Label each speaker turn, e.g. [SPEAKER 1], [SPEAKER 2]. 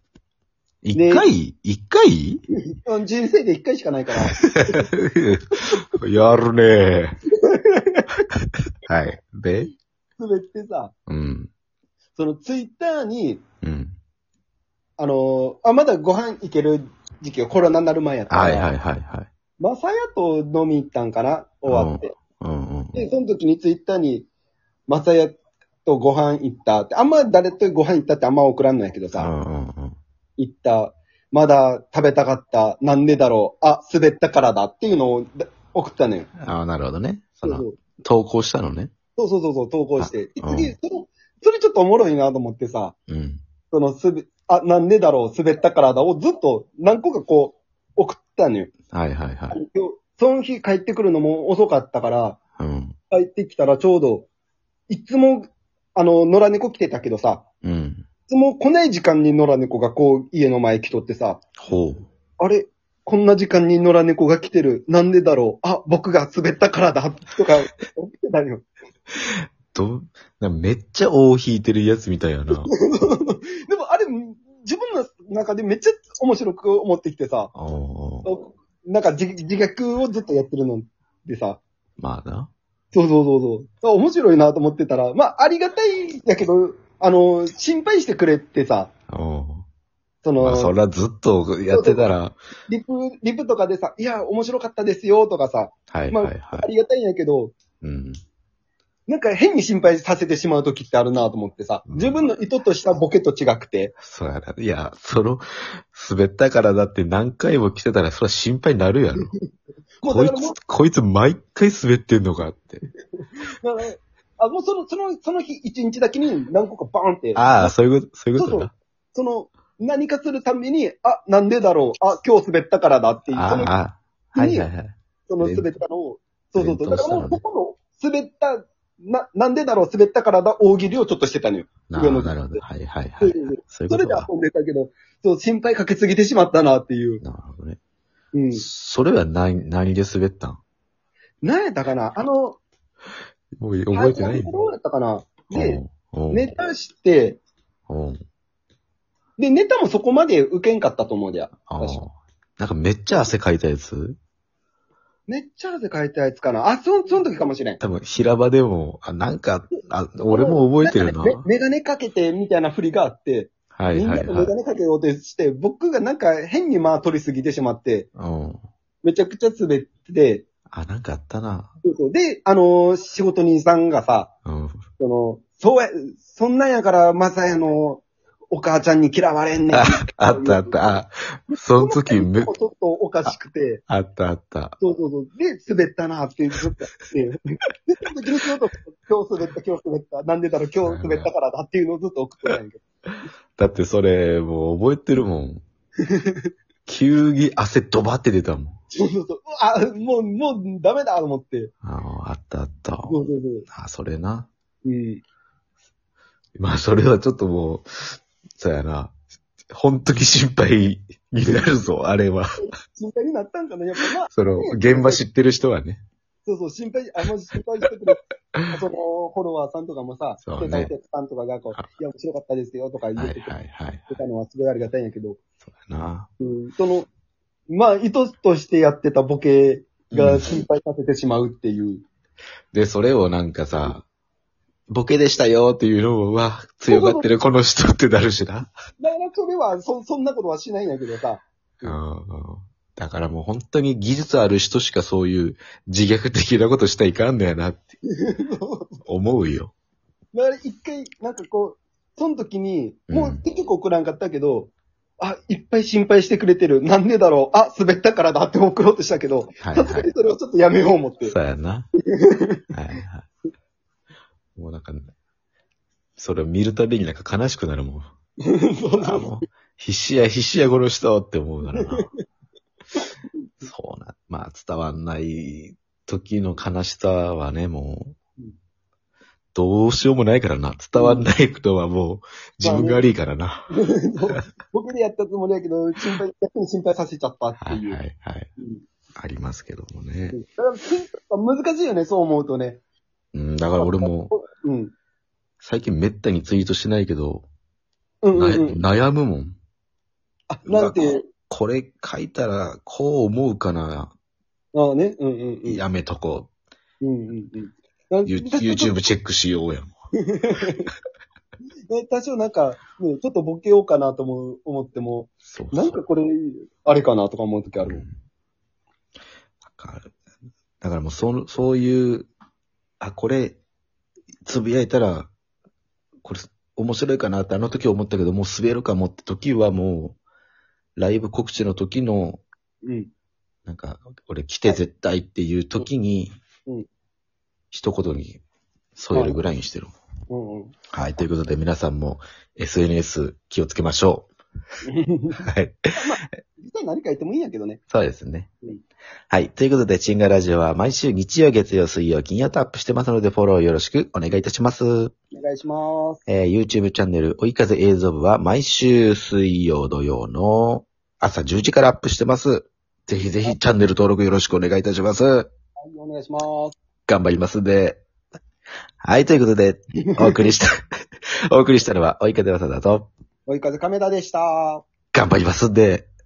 [SPEAKER 1] 一回一回
[SPEAKER 2] 人生で一回しかな いから、
[SPEAKER 1] やる ねーはい。で
[SPEAKER 2] 滑ってさ、
[SPEAKER 1] うん。
[SPEAKER 2] そのツイッターに、
[SPEAKER 1] うん。
[SPEAKER 2] あのー、あ、まだご飯行ける時期がコロナになる前やったから、
[SPEAKER 1] はいはいはいはい。
[SPEAKER 2] まさやと飲み行ったんかな終わって。
[SPEAKER 1] うんうん。
[SPEAKER 2] で、その時にツイッターに、まさやとご飯行ったって、あんま誰とご飯行ったってあんま送らんのやけど
[SPEAKER 1] う
[SPEAKER 2] さ、
[SPEAKER 1] んうんうん。
[SPEAKER 2] 行った、まだ食べたかった、なんでだろう、あ、滑ったからだっていうのをだ送ったのよ。
[SPEAKER 1] ああ、なるほどね。そ
[SPEAKER 2] そう
[SPEAKER 1] の、投稿したのね。
[SPEAKER 2] そうそうそうそう、投稿して。で
[SPEAKER 1] あうん
[SPEAKER 2] 次、その、それちょっとおもろいなと思ってさ、
[SPEAKER 1] うん。
[SPEAKER 2] その、すべ、あ、なんでだろう、滑ったからだをずっと何個かこう、送ったのよ。
[SPEAKER 1] はいはいはい。
[SPEAKER 2] 今日その日帰ってくるのも遅かったから、
[SPEAKER 1] うん。
[SPEAKER 2] 帰ってきたらちょうど、いつも、あの、野良猫来てたけどさ、
[SPEAKER 1] うん。
[SPEAKER 2] いつも来ない時間に野良猫がこう家の前来とってさ、
[SPEAKER 1] ほう。
[SPEAKER 2] あれこんな時間に野良猫が来てる。なんでだろうあ、僕が滑ったからだ。とか、起きてたよ。
[SPEAKER 1] ど、なんかめっちゃ尾を引いてるやつみたいや な。
[SPEAKER 2] でもあれ、自分の中でめっちゃ面白く思ってきてさ、
[SPEAKER 1] おうおう
[SPEAKER 2] なんか自自虐をずっとやってるのでさ、
[SPEAKER 1] まあな。
[SPEAKER 2] そうそうそうそう。そう面白いなと思ってたら、まあありがたいんやけど、あの、心配してくれてさ、
[SPEAKER 1] お
[SPEAKER 2] そうの、
[SPEAKER 1] まあそらずっとやってたら、
[SPEAKER 2] リプ、リプとかでさ、いや、面白かったですよとかさ、
[SPEAKER 1] はい
[SPEAKER 2] まあ
[SPEAKER 1] はいは
[SPEAKER 2] あ
[SPEAKER 1] い。
[SPEAKER 2] りがたいんやけど、
[SPEAKER 1] うん。
[SPEAKER 2] なんか変に心配させてしまうときってあるなと思ってさ、
[SPEAKER 1] うん
[SPEAKER 2] 自分の意図としたボケと違くて、
[SPEAKER 1] そうやな。いや、その、滑ったからだって何回も来てたら、そら心配になるやろ。
[SPEAKER 2] も
[SPEAKER 1] こ
[SPEAKER 2] うだ
[SPEAKER 1] い
[SPEAKER 2] からもう
[SPEAKER 1] つ、こいつ毎回滑ってんのかって。
[SPEAKER 2] だからあ、もうその、その、その日一日だけに何個かバーンって、
[SPEAKER 1] ああ、そういうこと、そういうこ
[SPEAKER 2] そ
[SPEAKER 1] と
[SPEAKER 2] うそ
[SPEAKER 1] な
[SPEAKER 2] う。その、何かするために、あ、なんでだろう、あ、今日滑ったからだっていう、その、
[SPEAKER 1] ああ、はいはいはい。
[SPEAKER 2] その滑ったのを、そうそうそう。
[SPEAKER 1] 連投
[SPEAKER 2] だか
[SPEAKER 1] した
[SPEAKER 2] ら
[SPEAKER 1] の
[SPEAKER 2] も
[SPEAKER 1] ね
[SPEAKER 2] う、ここの滑った、な、なんでだろう、滑ったからだ、大喜利をちょっとしてたのよ。
[SPEAKER 1] な
[SPEAKER 2] 上の
[SPEAKER 1] るほ
[SPEAKER 2] 段
[SPEAKER 1] ど。はいはいは
[SPEAKER 2] そう
[SPEAKER 1] い
[SPEAKER 2] そうそ
[SPEAKER 1] そう
[SPEAKER 2] う。
[SPEAKER 1] いう
[SPEAKER 2] そ
[SPEAKER 1] こ
[SPEAKER 2] れ
[SPEAKER 1] と
[SPEAKER 2] で
[SPEAKER 1] か。
[SPEAKER 2] 遊んでたけど、そう、心配かけすぎてしまったなっていう。
[SPEAKER 1] なるほどね。
[SPEAKER 2] うん。
[SPEAKER 1] それは何、何で滑ったん
[SPEAKER 2] なんやったかなあの、
[SPEAKER 1] もう覚えてない
[SPEAKER 2] どうやったかなで、
[SPEAKER 1] おうおう
[SPEAKER 2] ネタして、
[SPEAKER 1] おう
[SPEAKER 2] で、ネタもそこまで受けんかったと思うじゃ。
[SPEAKER 1] あ
[SPEAKER 2] 確
[SPEAKER 1] ーなんかめっちゃ汗かいたやつ
[SPEAKER 2] めっちゃ汗かいたやつかな。あ、そん、その時かもしれん。
[SPEAKER 1] 多分平場でも、あ、なんか、あ、俺も覚えてるな。
[SPEAKER 2] んかねめメガネかけてみたいな振りがあって、
[SPEAKER 1] はいは
[SPEAKER 2] み
[SPEAKER 1] い
[SPEAKER 2] んなでメ
[SPEAKER 1] は
[SPEAKER 2] ガ
[SPEAKER 1] い。
[SPEAKER 2] ネかけようとして、僕がなんか変にまあ取りすぎてしまって、
[SPEAKER 1] うん。
[SPEAKER 2] めちゃくちゃ滑って、
[SPEAKER 1] あ、なんかあったな。
[SPEAKER 2] そうそうで、あのー仕事人さんがさ、
[SPEAKER 1] うん。
[SPEAKER 2] その、そうや、そんなんやから、まさやの、お母ちゃんに嫌われんねん。
[SPEAKER 1] あったあった。あ、その時め
[SPEAKER 2] ちょっ、とおかしくて、
[SPEAKER 1] あったあった。
[SPEAKER 2] そうそうそう。で、滑ったなっていうずっとあって。で、その時にちょっと今日滑った、今日滑った。なんでだろう、今日滑ったからだっていうのをずっと送ってたんやけど。
[SPEAKER 1] だってそれ、もう覚えてるもん。急に汗ドバって出たもん。
[SPEAKER 2] そうそうそう。あ、もう、もうダメだと思って。
[SPEAKER 1] ああ、あったあった。
[SPEAKER 2] そうそうそう。
[SPEAKER 1] あ、それな。
[SPEAKER 2] うん。
[SPEAKER 1] まあ、それはちょっともう、そうやな。本当に心配になるぞ、あれは。
[SPEAKER 2] 心配になったんかなやっぱまあ、
[SPEAKER 1] その、現場知ってる人はね。
[SPEAKER 2] そうそう、心配、あの、心配してくれた。その、フォロワーさんとかもさ、
[SPEAKER 1] そう
[SPEAKER 2] で
[SPEAKER 1] ね
[SPEAKER 2] 大お客さんとかがこう、
[SPEAKER 1] あ
[SPEAKER 2] いや、面白かったですよとか言
[SPEAKER 1] は
[SPEAKER 2] っ
[SPEAKER 1] い
[SPEAKER 2] てく
[SPEAKER 1] はいはい。
[SPEAKER 2] れたのはすごいありがたいんやけど、
[SPEAKER 1] そうやな。
[SPEAKER 2] うん、その、まあ、意図としてやってたボケ
[SPEAKER 1] う
[SPEAKER 2] が
[SPEAKER 1] ん
[SPEAKER 2] 心配させてしまうっていう。
[SPEAKER 1] で、それをなんかさ、ボケでしたよっていうのを、うわ、強がってるこの人ってなるしな。
[SPEAKER 2] だからそれは、そ、そんなことはしないんやけどさ。
[SPEAKER 1] う
[SPEAKER 2] うん
[SPEAKER 1] ん。うんだからもう本当に技術ある人しかそういう自虐的なことしたらいかんのやなって思うよ。
[SPEAKER 2] だから一回、なんかこう、その時に、も
[SPEAKER 1] うん
[SPEAKER 2] う結構送らんかったけど、あ、いっぱい心配してくれてる。なんでだろう。あ、滑ったからだって送ろうとしたけど、
[SPEAKER 1] はい
[SPEAKER 2] さ
[SPEAKER 1] は
[SPEAKER 2] すがにそれをちょっとやめよう思って
[SPEAKER 1] い。。そうやな。はいはい。もうなんか、それを見るたびになんか悲しくなるもん。
[SPEAKER 2] そう
[SPEAKER 1] あ
[SPEAKER 2] そ
[SPEAKER 1] あ、
[SPEAKER 2] う
[SPEAKER 1] もう、必死や必死や殺したって思うから な。そうな、まあ伝わんない時の悲しさはね、もう
[SPEAKER 2] うん、
[SPEAKER 1] どうしようもないからな。伝わんないことはもう、自分が悪いからな。
[SPEAKER 2] 僕でやったつもりやけど、心配、逆に心配させちゃったって
[SPEAKER 1] はい
[SPEAKER 2] いう。
[SPEAKER 1] はいはい。
[SPEAKER 2] うん
[SPEAKER 1] ありますけどもね。
[SPEAKER 2] だから難しいよね、そう思うとね。
[SPEAKER 1] うん、だから俺も、
[SPEAKER 2] うん。
[SPEAKER 1] 最近めったにツイートしてないけど、
[SPEAKER 2] うん
[SPEAKER 1] な
[SPEAKER 2] うんうん。
[SPEAKER 1] 悩むもん。
[SPEAKER 2] あ、なんて、
[SPEAKER 1] これ書いたら、こう思うかな、
[SPEAKER 2] ああね、うんうんうん。
[SPEAKER 1] やめとこ
[SPEAKER 2] うんうんうん。なん
[SPEAKER 1] う。ユ YouTube チェックしようやん。
[SPEAKER 2] ね、多少なんか、ね、ちょっとボケようかなと思う思っても、
[SPEAKER 1] そうそう
[SPEAKER 2] なんかこれ、あれかなとか思うときあ
[SPEAKER 1] う
[SPEAKER 2] る。
[SPEAKER 1] んだから、だからもうその、そういう、あ、これ、つぶやいたら、これ、面白いかなってあの時思ったけど、もう滑るかもって時はもう、ライブ告知の時の、
[SPEAKER 2] うん。
[SPEAKER 1] なんか、俺来て絶対っていう時に、
[SPEAKER 2] うん
[SPEAKER 1] 一言に添えるぐらいにしてる。
[SPEAKER 2] うん うん。
[SPEAKER 1] はい、ということで皆さんも SNS 気をつけましょ
[SPEAKER 2] 実
[SPEAKER 1] う。はい。
[SPEAKER 2] 際何か言ってもいいんやけどね。
[SPEAKER 1] そうですね
[SPEAKER 2] うん。
[SPEAKER 1] はい。ということで、チンガラジオは毎週日曜、月曜、水曜、金曜とアップしてますので、フォローよろしくお願いいたします。
[SPEAKER 2] お願いします。
[SPEAKER 1] えー YouTube チャンネル、追い風映像部は毎週水曜、土曜の朝10時からアップしてます。ぜひぜひチャンネル登録よろしくお願いいたします。
[SPEAKER 2] はい、お願いします。
[SPEAKER 1] 頑張りますんで。はい。ということ で、お送りした、 お送りしたのは、追い風わさだと、
[SPEAKER 2] 追い風亀田でした。
[SPEAKER 1] 頑張りますんで。